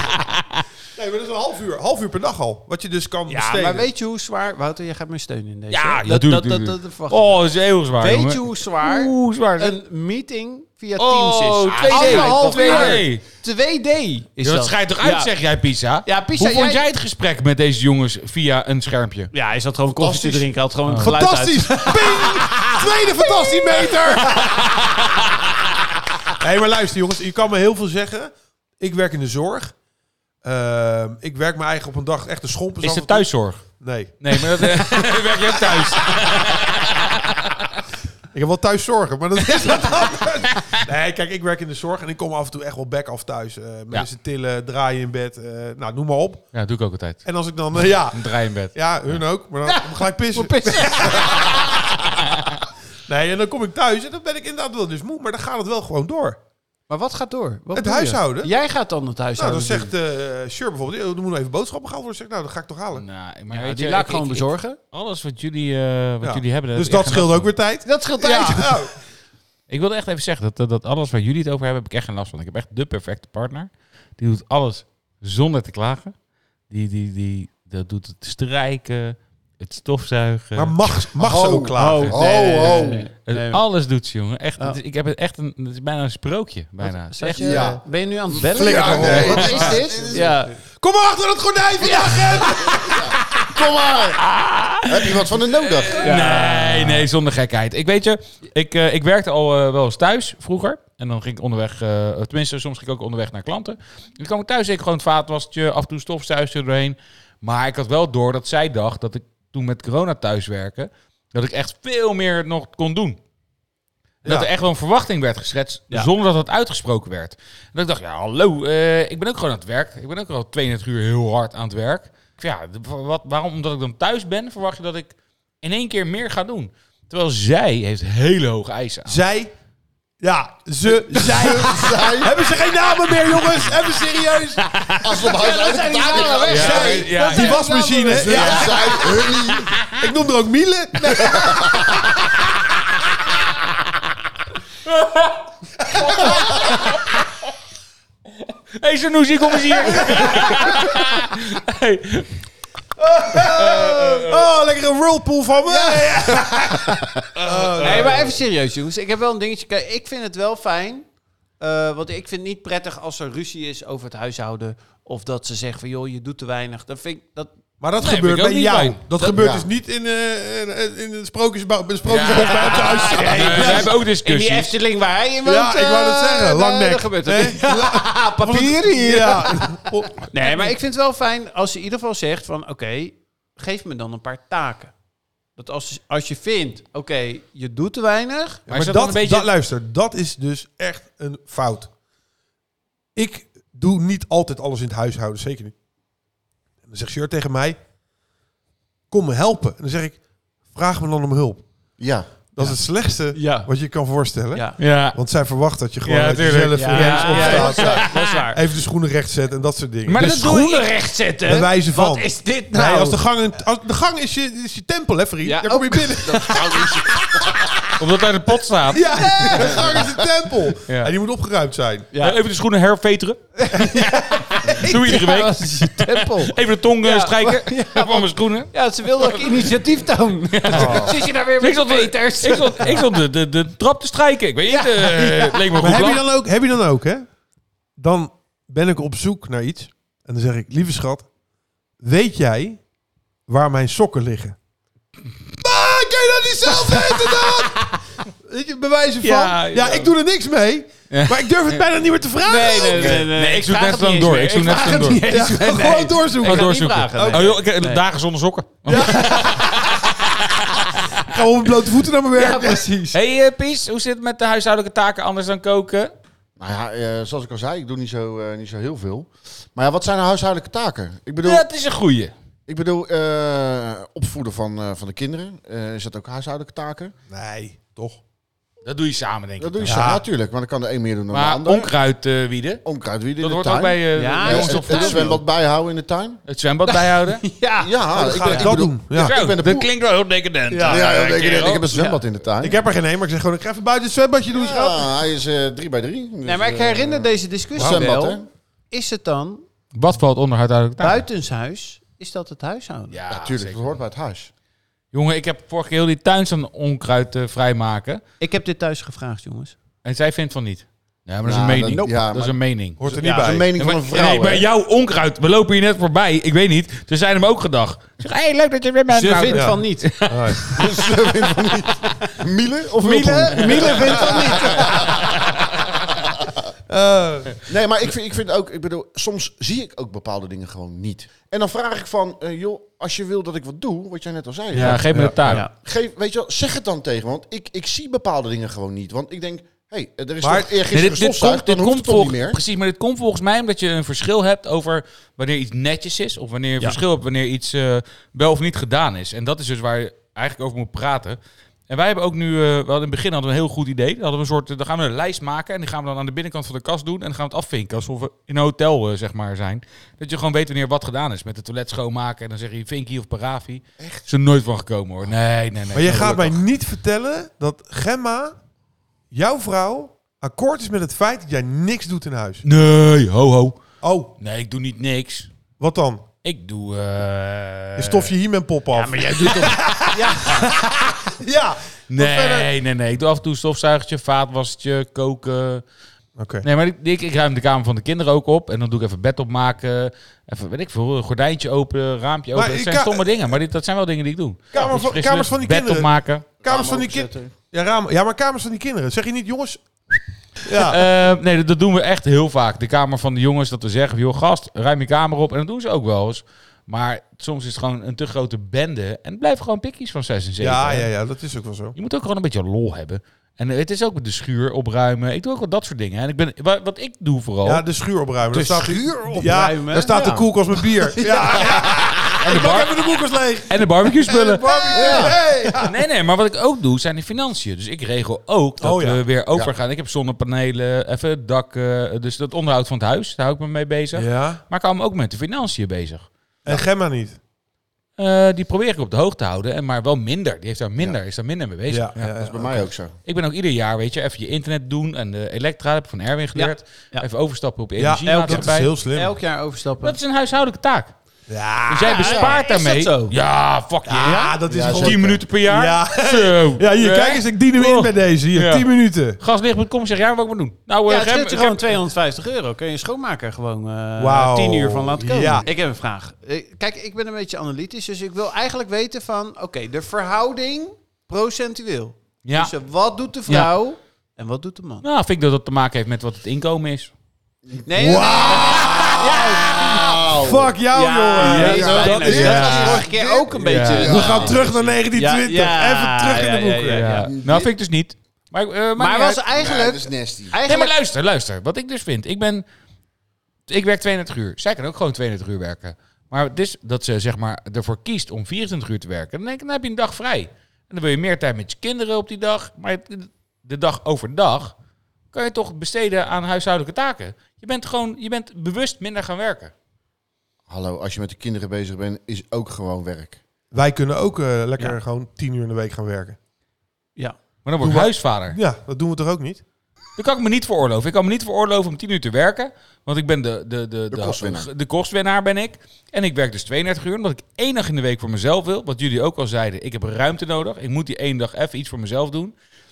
nee, maar dat is een half uur. Half uur per dag al. Wat je dus kan Ja, besteden. maar weet je hoe zwaar... Wouter, jij gaat me steunen in deze. Ja, hè? ja, dat, tuurlijk, dat, dat, tuurlijk. dat verwacht ik. Oh, dat is heel zwaar, Weet jongen. je hoe zwaar Oeh, zwaar. een meeting via oh, Teams is? 2D. Anderhalf uur. 2D. 2D is Ja, dat. dat schijnt toch uit, Ja. zeg jij, Pisa? Ja, Pisa, Hoe vond jij- jij... het gesprek met deze jongens via een schermpje? Ja, hij zat gewoon koffie te Fantastisch. drinken. Had gewoon het geluid uit. Fantastisch! Ping! Tweede fantastisch meter! Nee, maar luister jongens. Je kan me heel veel zeggen. Ik werk in de zorg. Ehm, ik werk mijn eigen op een dag echt een schompers Is af het en toe. thuiszorg? Nee. Nee, maar dat eh, werk je ook thuis. Ik heb wel thuis zorgen, maar dat is wat anders. Nee, kijk, ik werk in de zorg en ik kom af en toe echt wel back af thuis. Eh, mensen tillen, draaien in bed, eh, nou, noem maar op. Ja, doe ik ook altijd. En als ik dan, eh, ja, Een draai in bed. ja, hun ook, maar dan kom ik gelijk pissen. Nee, en dan kom ik thuis en dan ben ik inderdaad wel dus moe, maar dan gaat het wel gewoon door. Maar wat gaat door? Wat Het doe je? huishouden? Jij gaat dan het Nou, huishouden dan zegt eh Sure bijvoorbeeld, "Eh, er moet nog even boodschappen gehaald worden. Zeg, ik, nou, dat ga ik toch halen. Nou, maar doen. Ja, weet die je, laat ik- ik gewoon ik- bezorgen. Alles wat jullie, eh, wat Ja. jullie hebben... dus heb ik dat echt scheelt geen ook weer tijd. Dat scheelt tijd. Ja, nou, Ik wilde echt even zeggen dat, dat, dat alles waar jullie het over hebben, heb ik echt geen last van. Ik heb echt de perfecte partner. Die doet alles zonder te klagen. Die, die, die, dat doet het strijken, het stofzuigen. Maar mag, mag ze Oh, ook klagen? Oh, oh. Het- alles doet ze, jongen. Echt, Oh. het is- ik heb het echt een, het is bijna een sprookje. Bijna. Zeg je, Ja. Ben je nu aan het bellen? Flikker Ja. erop. nee. Wat is dit? Ja. Kom maar achter het gordijn van de agent! Kom maar! Heb je wat van de nodig? Nee, nee, zonder gekheid. Ik weet je, ik, eh, ik werkte al eh, wel eens thuis vroeger. En dan ging ik onderweg, eh, tenminste soms ging ik ook onderweg naar klanten. En dan kwam ik thuis, deed ik gewoon het vaatwassertje, af en toe stofzuister doorheen. Maar ik had wel door dat zij dacht dat ik toen met corona thuis werken, dat ik echt veel meer nog kon doen. En Dat Ja. er echt wel een verwachting werd geschetst, Ja. zonder dat het uitgesproken werd. En dat ik dacht, ja hallo, eh, ik ben ook gewoon aan het werk. Ik ben ook al 32 uur heel hard aan het werk. Ik zei, Ja, d- wat, waarom? Omdat ik dan thuis ben, verwacht je dat ik in één keer meer ga doen. Terwijl zij heeft hele hoge eisen aan. Zij... Ja, ze, zij... Zij, hebben ze geen namen meer, jongens? Even serieus? als we op huis uit de tafel gaan. weg. Zij, Zij, die wasmachine. zij, Ja, zij, hun niet. ik noem er ook Miele. Nee, Hé, hey, Sanusi, kom eens hier. hey, Oh, lekker een whirlpool van me. Oh, Nee, maar even serieus, jongens. Ik heb wel een dingetje. Kijk, ik vind het wel fijn. eh, want ik vind het niet prettig als er ruzie is over het huishouden. Of dat ze zeggen van, joh, je doet te weinig. Dat vind ik... Dat, Maar dat Nee, gebeurt vind ik bij ook jou. niet fijn. Dat, gebeurt ja. dus niet in, eh, in, in het sprookjesbouw, bij het sprookjesbos bij hem thuis. we hebben ook in die discussies. Efteling waar hij in woont... Ja, ik wou dat eh, zeggen. daar- Langnek. daar gebeurt Nee? het niet. Ja. Ah, Papier hier. Ja. Oh, Nee, maar ik vind het wel fijn als je in ieder geval zegt van... Oké, geef me dan een paar taken. Dat als, als je vindt, oké, je doet te weinig... Maar Maar, is dat, dat dan een beetje- dat, luister, dat is dus echt een fout. Ik doe niet altijd alles in het huishouden, zeker niet. En dan zegt Sjeur tegen mij, kom me helpen. En dan zeg ik, vraag me dan om hulp. Ja. Dat is het slechtste Ja. wat je kan voorstellen. Ja, Ja. Want zij verwacht dat je gewoon Ja, uit tuurlijk. jezelf Ja, ineens ja, ja, opstaat. dat is waar. Even de schoenen recht zet en dat soort dingen. Maar de dat doe schoenen ik. recht Bij zetten. wijze van. Wat is dit Nee, nou? als de gang, een, als de gang is, je, is je tempel, hè, vriend? Ja, Daar kom je binnen. Omdat hij in de pot staat. Ja, de gang is een tempel. Ja. En die moet opgeruimd zijn. Ja. Even de schoenen herveteren. doe je iedere week. Tempel. Even de tong eh, Ja. strijken van mijn schoenen. Ja, ze wil dat ik initiatief toon. Zit je daar weer Ik met zat, ik meters? stond, ik stond de, de, de trap te strijken. Ik weet niet, eh, het leek Maar me goed heb je, plan. dan ook, heb je dan ook, hè? Dan ben ik op zoek naar iets. En dan zeg ik, lieve schat, weet jij waar mijn sokken liggen? Maar kan je dat niet zelf weten dan? Weet je, bewijzen van. Ja, Ja, ja. ik doe er niks mee. Maar ik durf het bijna niet meer te vragen. Nee, nee, nee. nee, Nee, ik zoek net vraag zo het lang niet door. eens Ik meer. zoek net zo lang door. Ja, Gewoon doorzoeken. Oh, ga niet doorzoeken. vragen, nee. Oh, joh, ik- Nee. Dagen zonder sokken. Ik ga op mijn blote voeten naar mijn werk. Ja, precies. hey, eh, Pies, hoe zit het met de huishoudelijke taken anders dan koken? Nou ja, eh, zoals ik al zei, ik doe niet zo, eh, niet zo heel veel. Maar ja, wat zijn nou huishoudelijke taken? Ik bedoel, Dat is een goeie. ik bedoel eh, opvoeden van, eh, van de kinderen. Eh, is dat ook huishoudelijke taken? Nee, toch? Dat doe je samen, denk ik. Dat doe je Ja. samen, natuurlijk. Maar dan kan de een meer doen dan de maar ander. onkruid eh, wieden, Onkruid wie in dat de hoort tuin. ook bij Ja, eh, bij Eh, ja, ons het, op het de zwembad bijhouden in de tuin. het zwembad bijhouden. Ja. Ja, Dan ik, ga ben- Ah, ik ik dat bedoel- doen. Ja. Zo, ik ben de dat poel- klinkt wel heel decadent. Ja, ja, ik, ik, kerel. heb een zwembad in de tuin. Ik heb er geen een, maar ik zeg gewoon, ik ga even buiten het zwembadje doen, schat. ja, hij is eh, drie bij drie. Dus, Nee, maar ik eh, herinner deze discussie zwembad, hè? wel. Is het dan Wat valt onder huishoudelijke taken? buitenshuis? Is dat het huishouden? Ja, Ja, tuurlijk. zeker. Dat hoort bij het huis. Jongen, ik heb vorige keer heel die tuin staan onkruid eh, vrijmaken. Ik heb dit thuis gevraagd, jongens. En zij vindt van niet. Ja, maar dat is Ja, een mening. dat- Dat, ja, is maar- een mening. Hoort er Ja, niet De bij. mening Ja, van maar- een vrouw. nee, bij hè? jou onkruid. We lopen hier net voorbij. Ik weet niet. Ze zijn hem ook gedacht. Zeg, hey, leuk dat je weer bent. Ze Nou, vindt ja. van niet. Miele of Wilpoen? Miele, Miele vindt van niet. Eh, Nee, maar ik vind, ik vind ook, ik bedoel, soms zie ik ook bepaalde dingen gewoon niet. En dan vraag ik van, eh, joh, als je wil dat ik wat doe, wat jij net al zei, Ja, hè, geef me de taak. Ja. geef, weet je wel, zeg het dan tegen me, want ik, ik zie bepaalde dingen gewoon niet. Want ik denk, hé, hey, eh, er is Maar- toch eergisteren Nee, dit, dit stofzuig, komt, dit dan hoeft komt het toch niet volgens, meer. precies, maar dit komt volgens mij omdat je een verschil hebt over wanneer iets netjes is. Of wanneer je een Ja. verschil hebt wanneer iets eh, wel of niet gedaan is. En dat is dus waar je eigenlijk over moet praten. En wij hebben ook nu, eh, we hadden in het begin hadden we een heel goed idee. Dan, hadden we een soort, eh, dan gaan we een lijst maken en die gaan we dan aan de binnenkant van de kast doen. En dan gaan we het afvinken alsof we in een hotel eh, zeg maar zijn. Dat je gewoon weet wanneer wat gedaan is. Met het toilet schoonmaken en dan zeg je Vinky of Paravi. Echt? Is er nooit van gekomen hoor. Nee, nee, nee. Maar je Dat gaat wordt mij niet vertellen dat Gemma, jouw vrouw, akkoord is met het feit dat jij niks doet in huis. Nee, ho ho. Oh, Nee, ik doe niet niks. wat dan? Ik doe... eh, Je stof je hier mijn pop af. Ja, maar jij doet toch... ja. ja. Nee, nee, nee. Ik doe af en toe stofzuigertje, vaatwassertje, koken. Oké. Nee, maar ik, ik, ik ruim de kamer van de kinderen ook op. En dan doe ik even bed opmaken. Even, weet ik veel, een gordijntje open, raampje open. Maar dat ik zijn ka- stomme dingen, maar dit, dat zijn wel dingen die ik doe. Kamer Dus van- frisse kamers van die lucht, bed kinderen. opmaken. Kamers van die kinderen. Openzetten. Ja, ramen. ja, maar kamers van die kinderen. Zeg je niet, jongens? Ja. Eh, nee, dat, dat doen we echt heel vaak. De kamer van de jongens, dat we zeggen, joh, gast, ruim je kamer op. En dat doen ze ook wel eens. Maar soms is het gewoon een te grote bende. En het blijven gewoon pikkies van 6 en 7. ja, ja, ja, dat is ook wel zo. Je moet ook gewoon een beetje lol hebben. En eh, het is ook de schuur opruimen. Ik doe ook wel dat soort dingen. En ik ben, wa- wat ik doe vooral... Ja, de schuur opruimen. De Daar staat- schuur Ja, opruimen? daar staat de Ja. koelkast met bier. Ja, en, de pak bar- even de koelkast leeg. en de barbecue spullen. Ja. Hey. Nee, nee, maar wat ik ook doe, zijn de financiën. Dus ik regel ook dat Oh ja. we weer open Ja. gaan. Ik heb zonnepanelen, even het dak. eh, dus dat onderhoud van het huis, daar hou ik me mee bezig. Ja. Maar ik hou me ook met de financiën bezig. En Gemma niet. Eh, die probeer ik op de hoogte te houden, en maar wel minder. Die heeft daar minder, is daar minder mee bezig. Ja, ja, Dat is ja. bij mij ook zo. Ik ben ook ieder jaar, weet je, even je internet doen en de elektra, heb ik van Erwin geleerd. Ja. Even overstappen op Ja, dat is energiemaatschappij. heel slim. Elk jaar overstappen. dat is een huishoudelijke taak. Ja. Dus jij bespaart Ah, is dat daarmee. zo? Ja, fuck je. ja, dat is Ja, gewoon... 10 eh, minuten per jaar. Ja. Zo. Ja, hier, Hè? kijk eens, ik dien hem in bij deze. Hier, Ja. 10 minuten. Gaslicht.com zeg jij wat ik moet doen. Nou, eh, Ja, het Gem- scheelt je Gem- gewoon 250 euro. Kun je schoonmaker gewoon eh Wauw. 10 uur van laten komen. Ja. Ik heb een vraag. Eh, Kijk, ik ben een beetje analytisch, dus ik wil eigenlijk weten van... Oké, de verhouding procentueel. Ja. Dus eh, wat doet de vrouw en wat doet de man? Nou, vind ik dat dat te maken heeft met wat het inkomen is. Nee, Fuck jou, Ja, jongen. ja, Ja, ja, dat is- ja. ja. Dat was vorige keer ook een beetje... We gaan terug naar 1920. Ja, ja, Even terug in de ja, boeken. ja, ja. Nou, vind ik dus niet. Maar, eh, maakt Maar niet was uit. Nee, eigenlijk... dat dus- is nasty. Nee, maar eigenlijk luister, luister. Wat ik dus vind, ik ben... Ik werk 32 uur. Zij kan ook gewoon 32 uur werken. Maar het is dat ze zeg maar ervoor kiest om 24 uur te werken. Dan denk ik, dan heb je een dag vrij. En dan wil je meer tijd met je kinderen op die dag. Maar het- de dag overdag kan je toch besteden aan huishoudelijke taken. Je bent gewoon, je bent bewust minder gaan werken. Hallo, als je met de kinderen bezig bent, is ook gewoon werk. Wij kunnen ook eh, lekker gewoon 10 uur in de week gaan werken. ja. Maar dan word ik maar- huisvader. Ja, dat doen we toch ook niet? Dat kan ik me niet veroorloven. Ik kan me niet veroorloven om 10 uur te werken. Want ik ben de, de, de, de, kostwinnaar. de kostwinnaar ben ik. En ik werk dus 32 uur. Omdat ik één dag in de week voor mezelf wil. Wat jullie ook al zeiden. Ik heb ruimte nodig. Ik moet die één dag even iets voor mezelf doen.